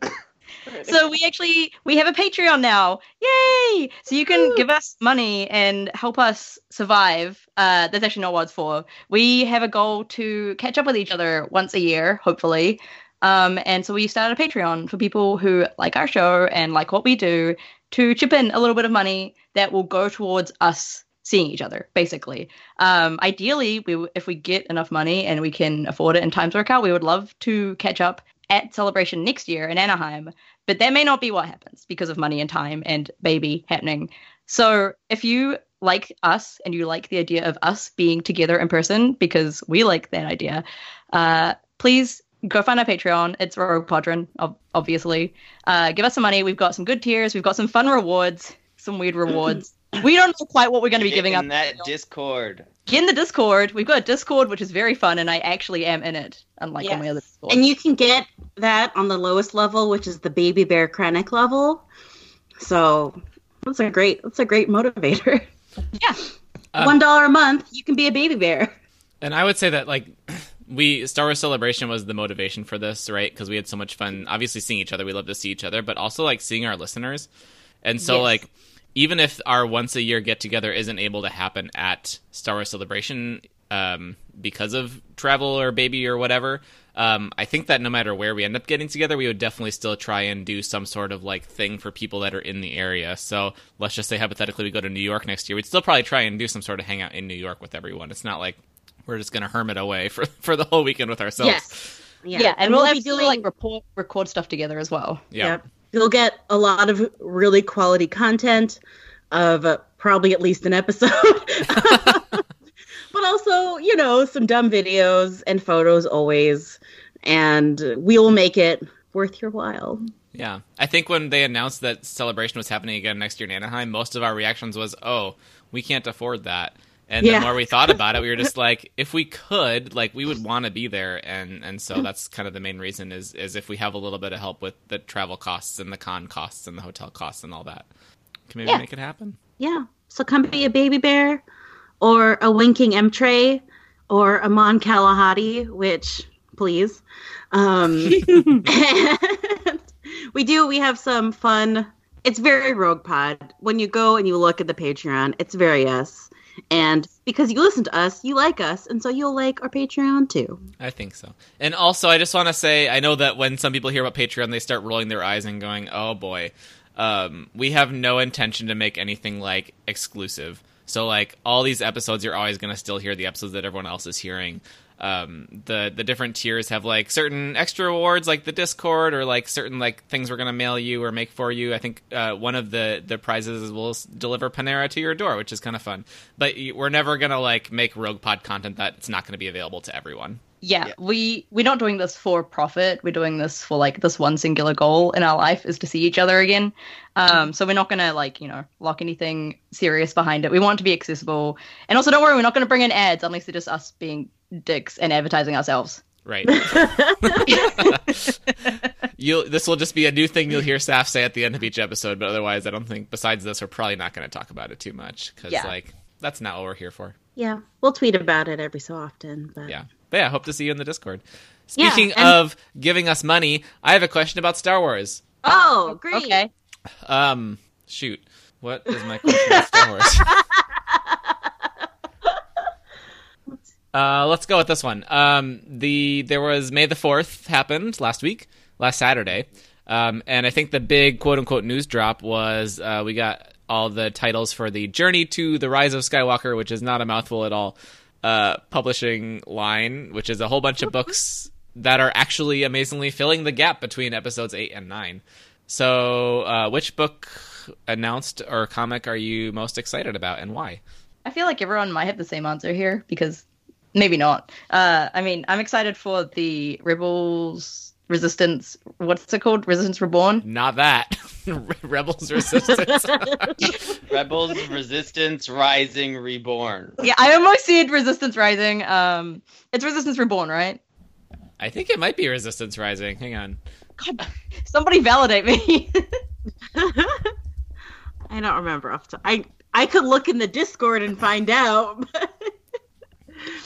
so we actually we have a Patreon now. Yay! So you can give us money and help us survive. Uh, that's actually not what it's for. We have a goal to catch up with each other once a year, hopefully. Um, and so we started a Patreon for people who like our show and like what we do to chip in a little bit of money that will go towards us seeing each other, basically um, ideally we if we get enough money and we can afford it and times work out we would love to catch up at celebration next year in anaheim but that may not be what happens because of money and time and baby happening so if you like us and you like the idea of us being together in person because we like that idea uh, please go find our patreon it's rogue podron ob- obviously uh, give us some money we've got some good tiers we've got some fun rewards some weird rewards we don't know quite what we're going to be Get giving in up that Discord. get in the Discord. We've got a Discord, which is very fun, and I actually am in it, unlike all my Yes. other Discord. And you can get that on the lowest level, which is the baby bear chronic level. So that's a great that's a great motivator. Yeah. Um, One dollar a month, you can be a baby bear. And I would say that like we Star Wars Celebration was the motivation for this, right? Because we had so much fun, obviously seeing each other. We love to see each other, but also like seeing our listeners. And so Yes. like even if our once a year get together isn't able to happen at Star Wars Celebration um, because of travel or baby or whatever, um, I think that no matter where we end up getting together, we would definitely still try and do some sort of like thing for people that are in the area. So let's just say hypothetically we go to New York next year, we'd still probably try and do some sort of hangout in New York with everyone. It's not like we're just gonna hermit away for for the whole weekend with ourselves. Yes. yeah. and, we'll, absolutely like report record stuff together as well. Yeah. Yep. You'll get a lot of really quality content of uh, probably at least an episode. but also, you know, some dumb videos and photos always. And we will make it worth your while. Yeah. I think when they announced that celebration was happening again next year in Anaheim, most of our reactions was, "Oh, we can't afford that. And Yeah. the more we thought about it, we were just like, if we could, like, we would want to be there. And and so that's kind of the main reason is is if we have a little bit of help with the travel costs and the con costs and the hotel costs and all that, can maybe Yeah. make it happen. Yeah. So come be a baby bear or a winking M tray or a Mon Kalahati, which please. Um, and we do, we have some fun. It's very Rogue Pod. When you go and you look at the Patreon, it's very us. And because you listen to us, you like us, and so you'll like our Patreon too. I think so. And also, I just want to say, I know that when some people hear about Patreon, they start rolling their eyes and going, "Oh boy." Um, we have no intention to make anything like exclusive. So like all these episodes, you're always going to still hear the episodes that everyone else is hearing. Um, the the different tiers have like certain extra awards, like the Discord, or like certain like things we're going to mail you or make for you. I think uh, one of the the prizes is we'll s- deliver Panera to your door, which is kind of fun. But you- we're never going to like make Rogue Pod content that it's not going to be available to everyone. yeah, Yeah. we we're not doing this for profit. We're doing this for like this one singular goal in our life is to see each other again. Um, so we're not gonna like you know lock anything serious behind it. We want it to be accessible, and also don't worry, we're not gonna bring in ads unless they're just us being dicks and advertising ourselves. Right. you'll this will just be a new thing you'll hear staff say at the end of each episode, but otherwise I don't think besides this we're probably not going to talk about it too much cuz Yeah. like that's not what we're here for. Yeah, we'll tweet about it every so often. But Yeah. But yeah, hope to see you in the Discord. Yeah, Speaking and- of giving us money, I have a question about Star Wars. Oh, great. Okay, Um shoot. What is my question about Star Wars? Uh, let's go with this one. Um, the there was May the Fourth happened last week, last Saturday, um, and I think the big quote unquote news drop was uh, we got all the titles for the Journey to the Rise of Skywalker, which is not a mouthful at all. Uh, publishing line, which is a whole bunch of books that are actually amazingly filling the gap between episodes eight and nine. So, uh, which book announced or comic are you most excited about, and why? I feel like everyone might have the same answer here because maybe not. Uh, I mean, I'm excited for the Rebels Resistance. What's it called? Resistance Reborn. Not that Rebels Resistance. Rebels, Resistance, Rising, Reborn. Yeah, I almost said Resistance Rising. Um, it's Resistance Reborn, right? I think it might be Resistance Rising. Hang on. Somebody validate me. I don't remember off the I I could look in the Discord and find out. But